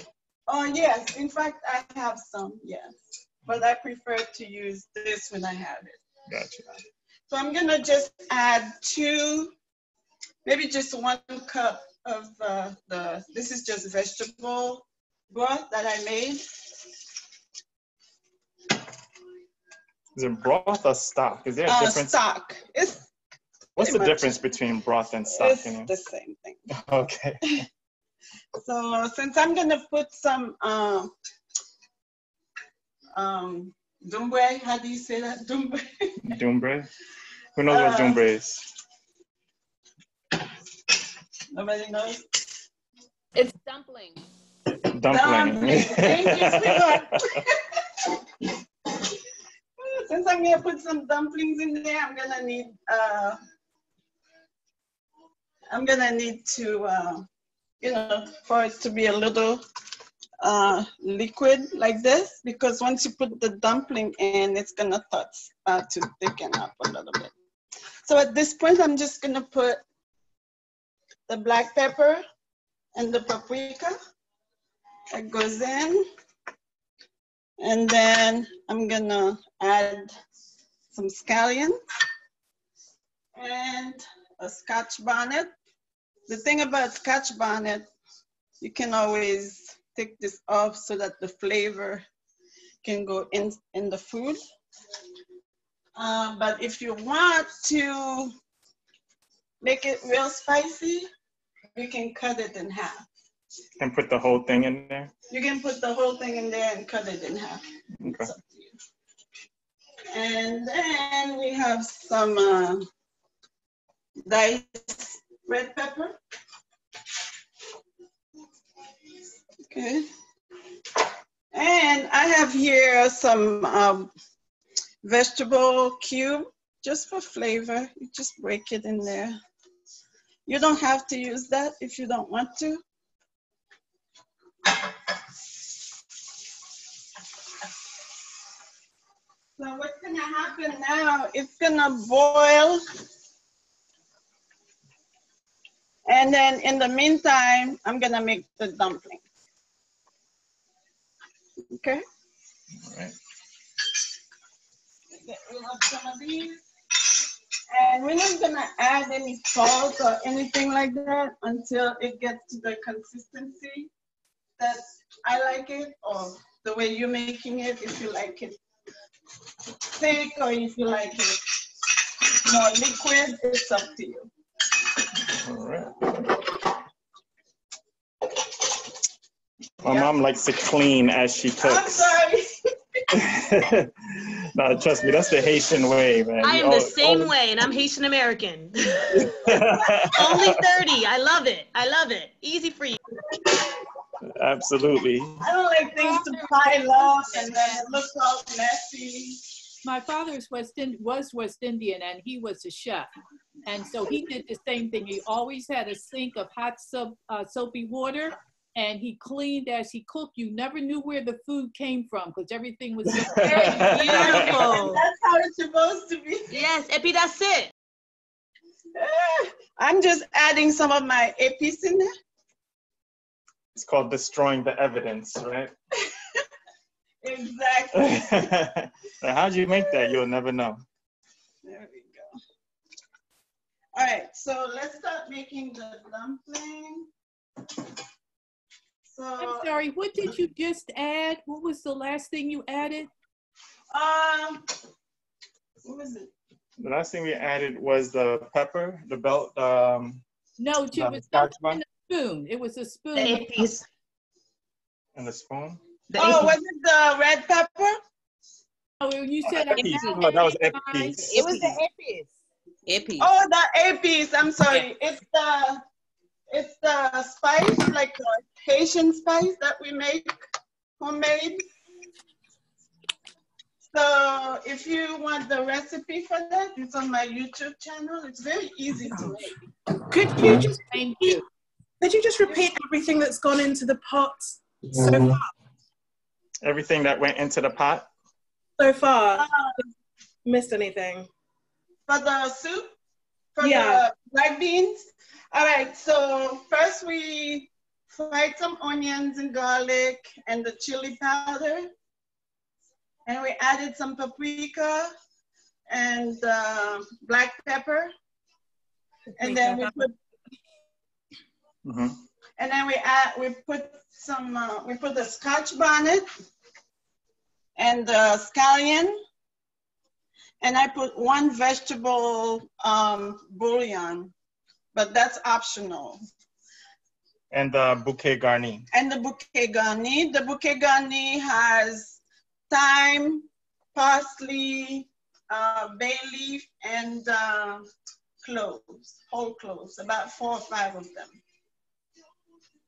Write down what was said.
Oh, yes. In fact, I have some, yes. But I prefer to use this when I have it. Gotcha. So I'm gonna just add two, maybe just one cup of uh, the, this is just vegetable broth that I made. Is it broth or stock? Is there a Uh, difference? stock. It's, What's the difference between broth and stock? it's the same thing. Okay. So since I'm gonna put some, um, um, dumbre, how do you say that? Dumbre? Dumbre? Who knows what Uh, dumbre is? Nobody knows? It's dumpling. Dumpling. Dumpling. Thank you. Since I'm gonna put some dumplings in there, I'm gonna need, uh, I'm gonna need to, uh, you know, for it to be a little uh, liquid like this, because once you put the dumpling in, it's gonna start uh, to thicken up a little bit. So at this point, I'm just gonna put the black pepper and the paprika that goes in. And then I'm gonna add some scallions and a scotch bonnet. The thing about scotch bonnet, you can always take this off so that the flavor can go in, in the food. Uh, but if you want to make it real spicy, you can cut it in half. and put the whole thing in there? You can put the whole thing in there and cut it in half. Okay. It's up to you. And then we have some uh, diced red pepper. Okay. And I have here some um, vegetable cube, just for flavor. You just break it in there. You don't have to use that if you don't want to. So what's gonna happen now, it's gonna boil. And then in the meantime, I'm gonna make the dumpling. Okay? Alright. Get rid of some of these. And we're not gonna add any salt or anything like that until it gets to the consistency that I like it, or the way you're making it, if you like it thick or if you like it more liquid, it's up to you. Alright. My mom likes to clean as she I'm cooks. sorry. no, trust me, that's the Haitian way, man. I You am the same always- way, and I'm Haitian American. Only 30. I love it. I love it. Easy for you. Absolutely. I don't like things to pile up and then it looks all messy. My father's West Ind- was West Indian and he was a chef. And so he did the same thing. He always had a sink of hot soap, uh, soapy water and he cleaned as he cooked. You never knew where the food came from because everything was so And Beautiful. that's how it's supposed to be. Yes, Epi, that's it. I'm just adding some of my épices in there. It's called destroying the evidence, right? Exactly. How'd you make that? You'll never know. There we go. All right, so let's start making the dumpling. So, I'm sorry, what did you just add? What was the last thing you added? um, what was it? The last thing we added was the pepper, the belt, um, No, the it was scotch something a spoon. It was a spoon. The Epis. and the spoon. The Oh, was it the red pepper? Oh, you said I Epis. added Oh, that was fries. Epis. It was the Epis. Epis. Oh, the épices. I'm sorry. It's the it's the spice, like the Haitian spice that we make homemade. So if you want the recipe for that, it's on my YouTube channel. It's very easy to make. Could you just Thank you. could you just repeat everything that's gone into the pot so far? Everything that went into the pot. So far, Uh, missed anything? for the soup, for Yeah. the black beans. All right. So first we fried some onions and garlic and the chili powder. And we added some paprika and uh, black pepper. And then we put, Mhm. and then we add, we put some, uh, we put the scotch bonnet and the scallion. And I put one vegetable um, bouillon, but that's optional. And the bouquet garni. And the bouquet garni, the bouquet garni has thyme, parsley, uh, bay leaf, and uh, cloves, whole cloves, about four or five of them.